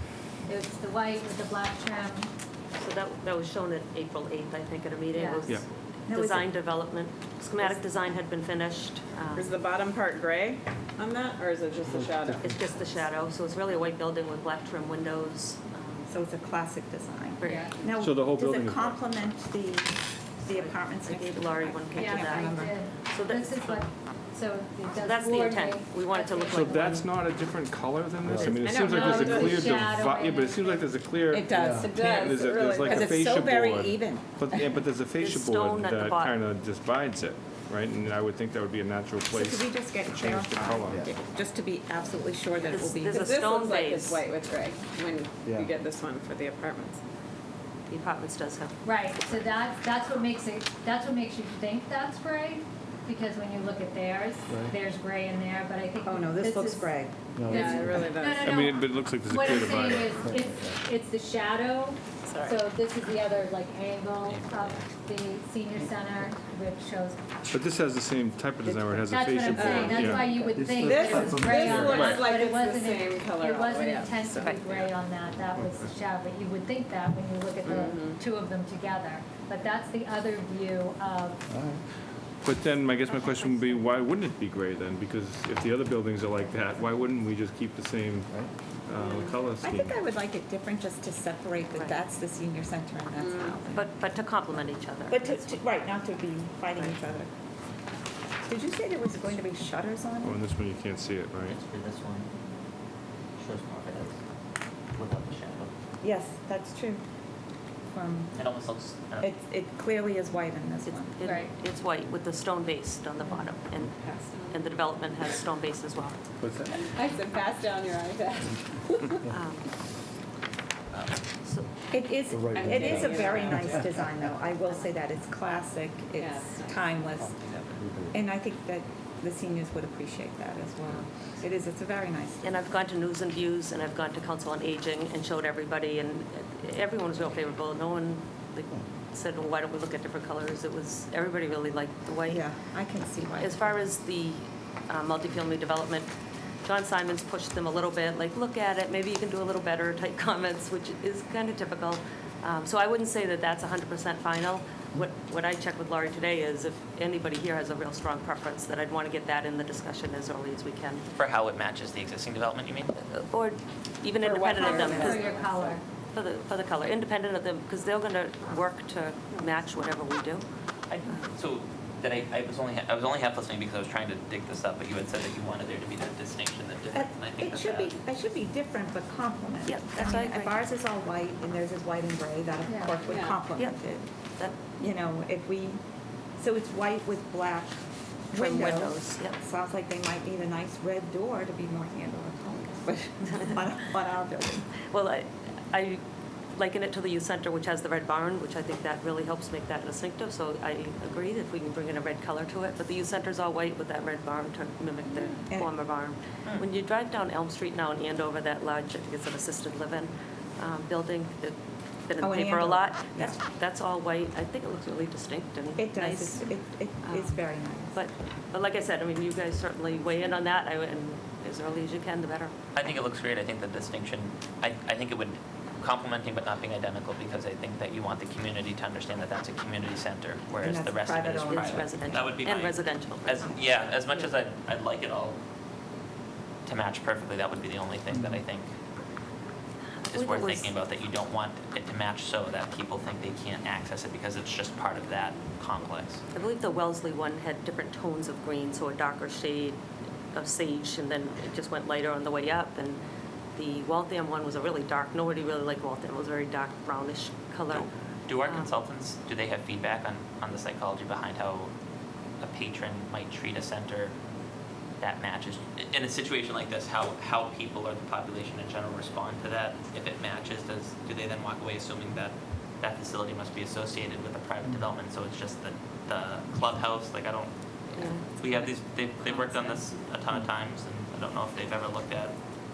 it's the white with the black trim. So that, that was shown at April 8th, I think, at a meeting. It Yeah. was Yeah. Now, is Design it- development, schematic design had been finished. um, Is the bottom part gray on that, or is it just a shadow? It's just the shadow, so it's really a white building with black trim windows. um, So it's a classic design. very- Yeah. Now, So the whole building Does is it black. complement the, the apartments? I that think they- Laurie went into Yeah, I that. did. So that's- This is what, so it does that's the intent. coordinate. We want it to That's look So the- like that's not a different color than this? I mean, it I seems don't like there's a know. clear It's a shadow divide, yeah, but it seems like there's a clear. It does. tan- It does, There's a, it there's like really does. a Because it's fascia so board. very even. But, yeah, but there's a fascia stone board at the that bottom. kind of divides it, right? And I would think that would be a natural So place could we to just get change the clarified, color. just to be absolutely sure that it will This- be? this Because is a this stone looks like it's base. white with gray, when Yeah. you get this one for the apartments. The apartments does have, Right, so that's, that's what makes it, that's what makes you think that's gray, because when you look at theirs, Right. there's gray in there, but I think. Oh, no, this looks is- gray. No, Yeah. Yeah, it really No, does. no, I no. mean, but it looks like there's a What clear I'm saying divide. is, it's, it's the shadow, Sorry. so this is the other like angle of the senior center, which shows. But this has the same type of design where it has a That's what fascia I'm board, saying, that's why yeah. you would This think looks this like is something gray different. on This that, looks like but it it's the wasn't, same in- color all it the wasn't way up, intended to be so- gray on that, that was the shadow, but you would think that when you look at Mm-hmm. the two of them together. But that's the other view of all right. But then, I guess my question would be, why wouldn't it be gray then? Because if the other buildings are like that, why wouldn't we just keep the same uh, color I scheme? think I would like it different just to separate that that's the senior center and that's housing. but, but to complement each other. But to, to- right, not to be fighting each other. Did you say there was going to be shutters on Oh, it? and this one, you can't see it, right? It's for this one. Shows confidence without the shadow. Yes, that's true. From, It almost looks. uh, it, it clearly is white in this It's- one. it- Right. It's white with the stone base on the bottom, and, and the development has stone base as well. What's that? I said, pass down your iPad. Um, um, So It is, The right it is a one. very nice design though. I will say that, it's classic, Yeah, it's it's nice. timeless. Mhm. And I think that the seniors would appreciate that as well. It is, it's a very nice. And I've gone to News and Views, and I've gone to Council on Aging, and showed everybody, and everyone was real favorable. No one like, said, well, why don't we look at different colors? It was, everybody really liked the white. Yeah, I can see why. As far as the uh, multifamily development, John Simons pushed them a little bit, like, look at it, maybe you can do a little better type comments, which is kind of typical. Um, So I wouldn't say that that's 100% final. What, what I checked with Laurie today is if anybody here has a real strong preference, that I'd want to get that in the discussion as early as we can. For how it matches the existing development, you mean? Or even For what independent of them, color? 'cause- for your color. for the, for the color, independent of them, because they're going to work to match whatever we do. I- Mm-hmm. So, that I, I was only, ha- I was only half listening because I was trying to dig this up, but you had said that you wanted there to be that distinction that didn't, That- and I think It that should be, that. it should be different, but complement. Yeah, I that's what mean, I if agree. ours is all white and theirs is white and gray, that of Yeah. course would Yeah. complement Yeah. it. That- You know, if we, so it's white with black Trim windows. windows, yep. Sounds like they might need a nice red door to be more handle with colors, on, on our building. Well, I, I liken it to the youth center, which has the red barn, which I think that really helps make that distinctive, so I agree if we can bring in a red color to it, but the youth center's all white with that red barn to mimic the And- former barn. Hmm. When you drive down Elm Street now in Andover, that large, I think it's an assisted living um, building that's been in Oh, the in paper a Andover, lot, yeah. that's, that's all white, I think it looks really distinct and nice. Um, It does, It's- it, it is very nice. But, but like I said, I mean, you guys certainly weigh in on that, I- and as early as you can, the better. I think it looks great, I think the distinction, I, I think it would, complementing but not being identical, because I think that you want the community to understand that that's a community center, whereas that's the rest of it is private-owned. private. It's residential. That would be And my- residential. As, yeah, as much as I'd, I'd like it all to match perfectly, that would be the only thing that I think is Well, worth that was- thinking about, that you don't want it to match so that people think they can't access it because it's just part of that complex. I believe the Wellesley one had different tones of green, so a darker shade of sage, and then it just went lighter on the way up. And the Waltham one was a really dark, nobody really liked Waltham, it was a very dark brownish color. Do- Do our Um, consultants, do they have feedback on, on the psychology behind how a patron might treat a center that matches? In a situation like this, how, how people or the population in general respond to that? If it matches, does, do they then walk away assuming that that facility must be associated with a Mm-hmm. private development? So it's just the, the clubhouse, like I don't, Yeah. we have these, they've, they've worked on this a ton Mm-hmm. of times and I don't know if they've ever looked at